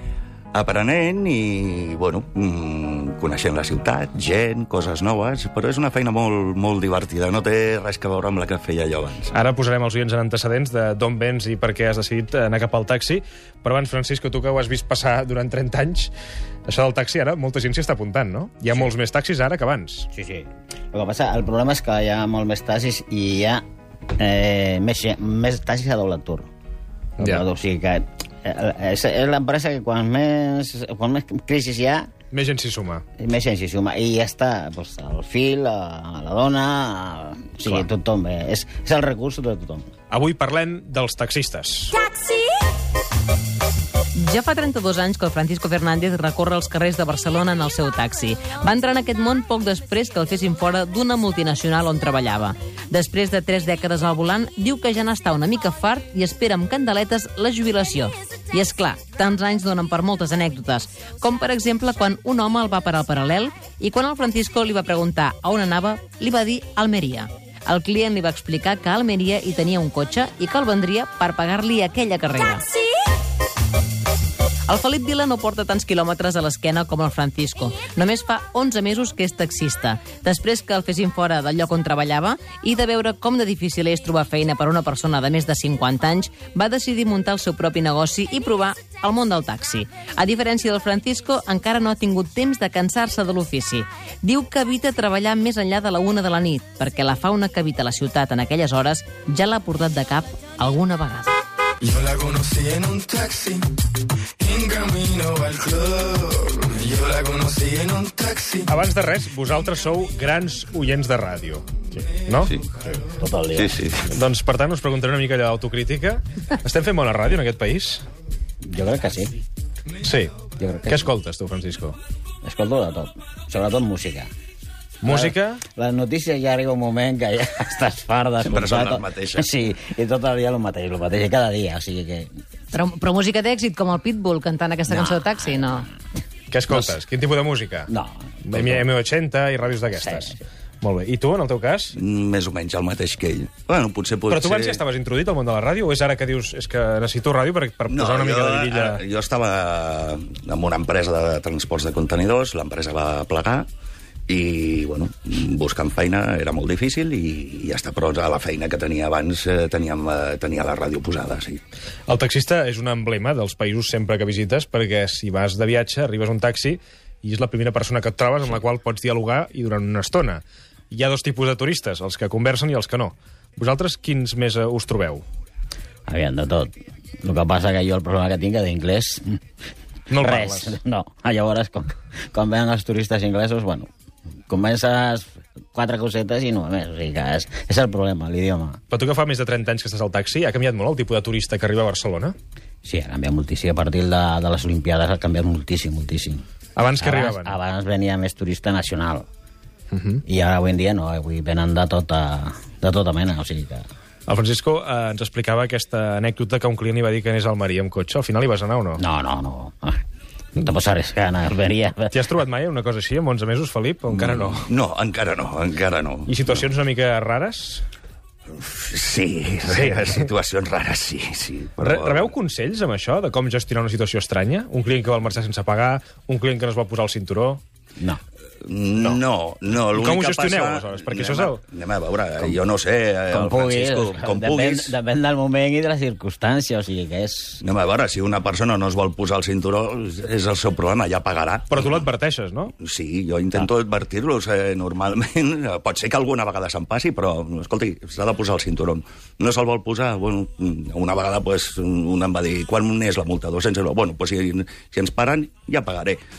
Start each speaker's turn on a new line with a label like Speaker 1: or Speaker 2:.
Speaker 1: Aprenent i, bueno, mm, coneixent la ciutat, gent, coses noves, però és una feina molt, molt divertida. No té res que veure amb la que feia jo abans.
Speaker 2: Ara posarem els oients en antecedents de d'on vens i per què has decidit anar cap al taxi. Però abans, Francisco, tu que ho has vist passar durant 30 anys, això del taxi ara molta gent s'hi està apuntant, no? Hi ha sí. molts més taxis ara que abans.
Speaker 3: Sí, sí. El que passa, el problema és que hi ha molt més taxis i hi ha eh, més, gent- més taxis a doble tur.
Speaker 2: Ja.
Speaker 3: O sigui que eh, és és l'empresa que quan més, quan més crisi hi ha,
Speaker 2: Més gent s'hi suma.
Speaker 3: més gent s'hi suma. I ja està, doncs, el fill, la, la dona... eh, O sigui,
Speaker 2: Clar.
Speaker 3: tothom. Eh, és, és el recurs de tothom.
Speaker 2: Avui parlem dels taxistes.
Speaker 4: Ja fa 32 anys que el Francisco Fernández recorre els carrers de Barcelona en el seu taxi. Va entrar en aquest món poc després que el fessin fora d'una multinacional on treballava. Després de tres dècades al volant, diu que ja n'està una mica fart i espera amb candeletes la jubilació. I és clar, tants anys donen per moltes anècdotes, com per exemple quan un home el va parar al paral·lel i quan el Francisco li va preguntar a on anava, li va dir Almeria. El client li va explicar que a Almeria hi tenia un cotxe i que el vendria per pagar-li aquella carrera. El Felip Vila no porta tants quilòmetres a l'esquena com el Francisco. Només fa 11 mesos que és taxista. Després que el fessin fora del lloc on treballava i de veure com de difícil és trobar feina per a una persona de més de 50 anys, va decidir muntar el seu propi negoci i provar el món del taxi. A diferència del Francisco, encara no ha tingut temps de cansar-se de l'ofici. Diu que evita treballar més enllà de la una de la nit, perquè la fauna que habita la ciutat en aquelles hores ja l'ha portat de cap alguna vegada.
Speaker 5: Yo la conocí en un taxi, en camino al club. Yo la conocí en un taxi.
Speaker 2: Abans de res, vosaltres sou grans oients de ràdio. Sí. No? Sí.
Speaker 3: Tot el dia.
Speaker 1: Sí, sí.
Speaker 2: Doncs, per tant, us preguntaré una mica allò d'autocrítica. Estem fent bona ràdio en aquest país?
Speaker 3: Jo crec que sí.
Speaker 2: Sí.
Speaker 3: Jo crec que
Speaker 2: Què
Speaker 3: sí.
Speaker 2: escoltes, tu, Francisco?
Speaker 3: Escolto de tot. Sobretot música.
Speaker 2: Música?
Speaker 3: Les notícies ja arriba un moment que ja estàs fart d'escoltar...
Speaker 1: Sempre són les
Speaker 3: tot.
Speaker 1: mateixes.
Speaker 3: Sí, i tot el dia el mateix, el mateix, cada dia. O sigui que
Speaker 4: Però, però música d'èxit, com el Pitbull cantant aquesta no. cançó de taxi, no.
Speaker 2: Què escoltes? Quin tipus de música?
Speaker 3: No.
Speaker 2: M80 i ràdios d'aquestes.
Speaker 3: Sí.
Speaker 2: Molt bé. I tu, en el teu cas?
Speaker 1: Més o menys el mateix que ell. Bueno, potser... potser...
Speaker 2: Però tu abans ja estaves introduït al món de la ràdio o és ara que dius és que necessito ràdio per, per posar una mica de vidilla?
Speaker 1: ara- Jo estava en una empresa de transports de contenidors, l'empresa va plegar, i, bueno, buscant feina era molt difícil i, i ja està, però a la feina que tenia abans eh, teníem, eh, tenia la ràdio posada, sí.
Speaker 2: El taxista és un emblema dels països sempre que visites perquè si vas de viatge arribes a un taxi i és la primera persona que et trobes amb la qual pots dialogar i durant una estona. Hi ha dos tipus de turistes, els que conversen i els que no. Vosaltres quins més eh, us trobeu?
Speaker 3: Aviam, de tot. El que passa que jo el problema que tinc és d'inglès...
Speaker 2: No el
Speaker 3: Res,
Speaker 2: parles.
Speaker 3: no. Ah, Llavors, com, quan venen els turistes inglesos, bueno, comences quatre cosetes i no més. O sigui que és, és el problema, l'idioma.
Speaker 2: Però tu que fa més de 30 anys que estàs al taxi, ha canviat molt el tipus de turista que arriba a Barcelona?
Speaker 3: Sí, ha canviat moltíssim. A partir de, de les Olimpiades ha canviat moltíssim, moltíssim.
Speaker 2: Abans que
Speaker 3: abans,
Speaker 2: arribaven. Mhm.
Speaker 3: abans venia més turista nacional. Uh -huh. I ara avui en dia no, avui venen de tota, de tota mena, o sigui que...
Speaker 2: El Francisco eh, ens explicava aquesta anècdota que un client li va dir que anés al Maria amb cotxe. Al final hi vas anar o no?
Speaker 3: No, no, no. No te pots arriscar, no, venia...
Speaker 2: T'hi has trobat mai una cosa així, amb 11 mesos, Felip? O encara no?
Speaker 1: No, encara no, encara no.
Speaker 2: I situacions una mica rares?
Speaker 1: Sí, sí, situacions rares, sí, sí.
Speaker 2: Re Rebeu consells amb això, de com gestionar una situació estranya? Un client que vol marxar sense pagar, un client que no es vol posar el cinturó...
Speaker 3: No.
Speaker 1: No, no. no l'únic
Speaker 2: Com ho
Speaker 1: que
Speaker 2: gestioneu,
Speaker 1: passa...
Speaker 2: aleshores? Perquè
Speaker 1: anem
Speaker 2: això és el-
Speaker 1: A, anem a veure, com, jo no sé, eh,
Speaker 3: com
Speaker 1: el
Speaker 3: puguis,
Speaker 1: Francisco, com
Speaker 3: depèn,
Speaker 1: puguis.
Speaker 3: depèn del moment i de la circumstància, o sigui que és...
Speaker 1: Anem a veure, si una persona no es vol posar el cinturó, és el seu problema, ja pagarà.
Speaker 2: Però tu l'adverteixes, no?
Speaker 1: Sí, jo
Speaker 2: Ah.
Speaker 1: intento advertir-los eh, normalment. Pot ser que alguna vegada se'n passi, però, escolti, s'ha de posar el cinturó. No se'l vol posar? Bueno, una vegada pues, un em va dir, quan és la multa? 200 euros. Bueno, pues, si, si ens paren, ja pagaré.